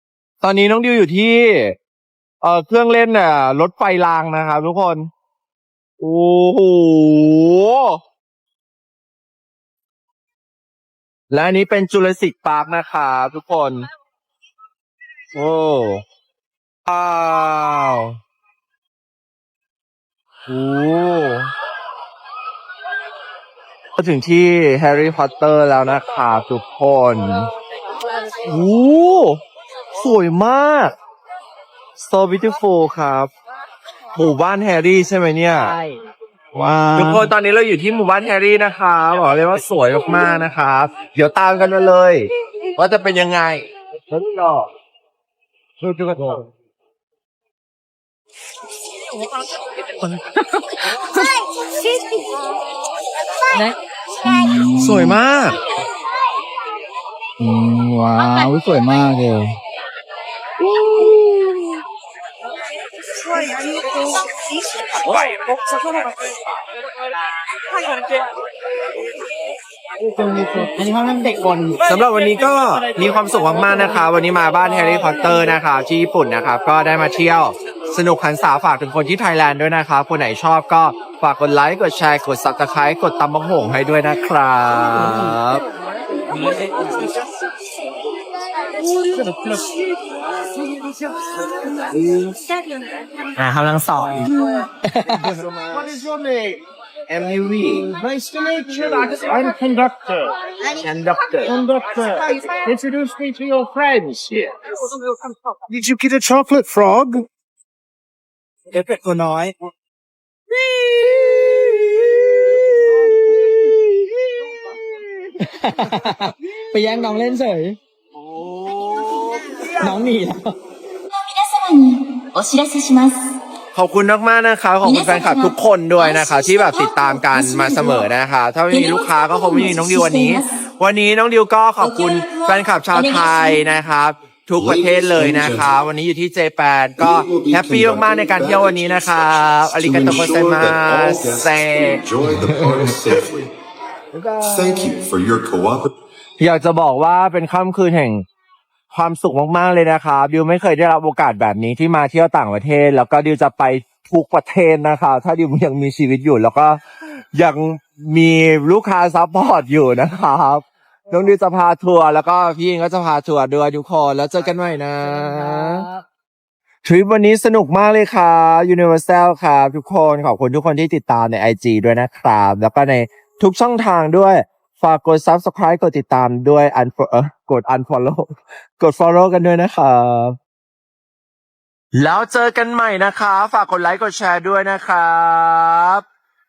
ตอนนี้น้องดิวอยู่ที่ เออเครื่องเล่นน่ะรถไฟรางนะครับทุกคน โอ้โห และอันนี้เป็นจูเลสิกพาร์คนะครับทุกคน โอ้ว้าวโอ้ก็ถึงที่แฮร์รี่พอตเตอร์แล้วนะครับทุกคน โอ้ สวยมาก so beautiful ครับ หมู่บ้านแฮร์รี่ใช่ไหมเนี่ย ใช่ว้าว ทุกคนตอนนี้เราอยู่ที่หมู่บ้านแฮร์รี่นะคะบอกเลยว่าสวยมากๆนะครับเดี๋ยวตามกันมาเลย ว่าจะเป็นยังไงแล้วก็ดูดูกันสวยมาก อืมว้าว สวยมากเลย อันนี้ห้องน้ำเด็กบนสำหรับวันนี้ก็มีความสุขมากๆนะคะ วันนี้มาบ้านแฮร์รี่พอตเตอร์นะคะที่ญี่ปุ่นนะครับ ก็ได้มาเที่ยวสนุกขันษาฝากถึงคนที่ไทยแลนด์ด้วยนะครับคนไหนชอบก็ฝากกดไลค์ กดแชร์ กดซับสไครต์กดตำบังหงให้ด้วยนะครับ What is your name? MUV. Nice to meet you. I'm conductor. Conductor. Conductor. Introduce me to your friends. Did you get a chocolate frog? เอฟเฟกต์ตัวน้อย ไปแย่งน้องเล่นเฉย น้องหนีแล้ว お知らせします。ขอบคุณมากๆนะคะขอบคุณแฟนคลับทุกคนด้วยนะคะ ที่แบบติดตามกันมาเสมอนะคะ ถ้าไม่มีลูกค้าก็คงไม่มีน้องดิววันนี้ วันนี้น้องดิวก็ขอบคุณแฟนคลับชาวไทยนะครับ ทุกประเทศเลยนะคะ วันนี้อยู่ที่เจแปนก็แฮปปี้มากๆในการเที่ยววันนี้นะคะอริกาโตโกเซมาเซ Thank you for your cooperation. อยากจะบอกว่าเป็นค่ำคืนแห่ง ความสุขมากๆเลยนะครับดิวไม่เคยได้รับโอกาสแบบนี้ที่มาเที่ยวต่างประเทศ แล้วก็ดิวจะไปทุกประเทศนะครับถ้าดิวยังมีชีวิตอยู่ แล้วก็ยังมีลูกค้าซัพพอร์ตอยู่นะครับน้องดิวจะพาทัวร์แล้วก็พี่เองก็จะพาทัวร์ด้วยทุกคนแล้วเจอกันใหม่นะทริปวันนี้สนุกมากเลยครับ Universal ครับทุกคนขอบคุณทุกคนที่ติดตามใน IG ด้วยนะครับ แล้วก็ในทุกช่องทางด้วยฝากกด subscribe กดติดตามด้วย unfor- เออกด unfollow กด follow กันด้วยนะครับแล้วเจอกันใหม่นะคะ ฝากกดไลค์กดแชร์ด้วยนะครับ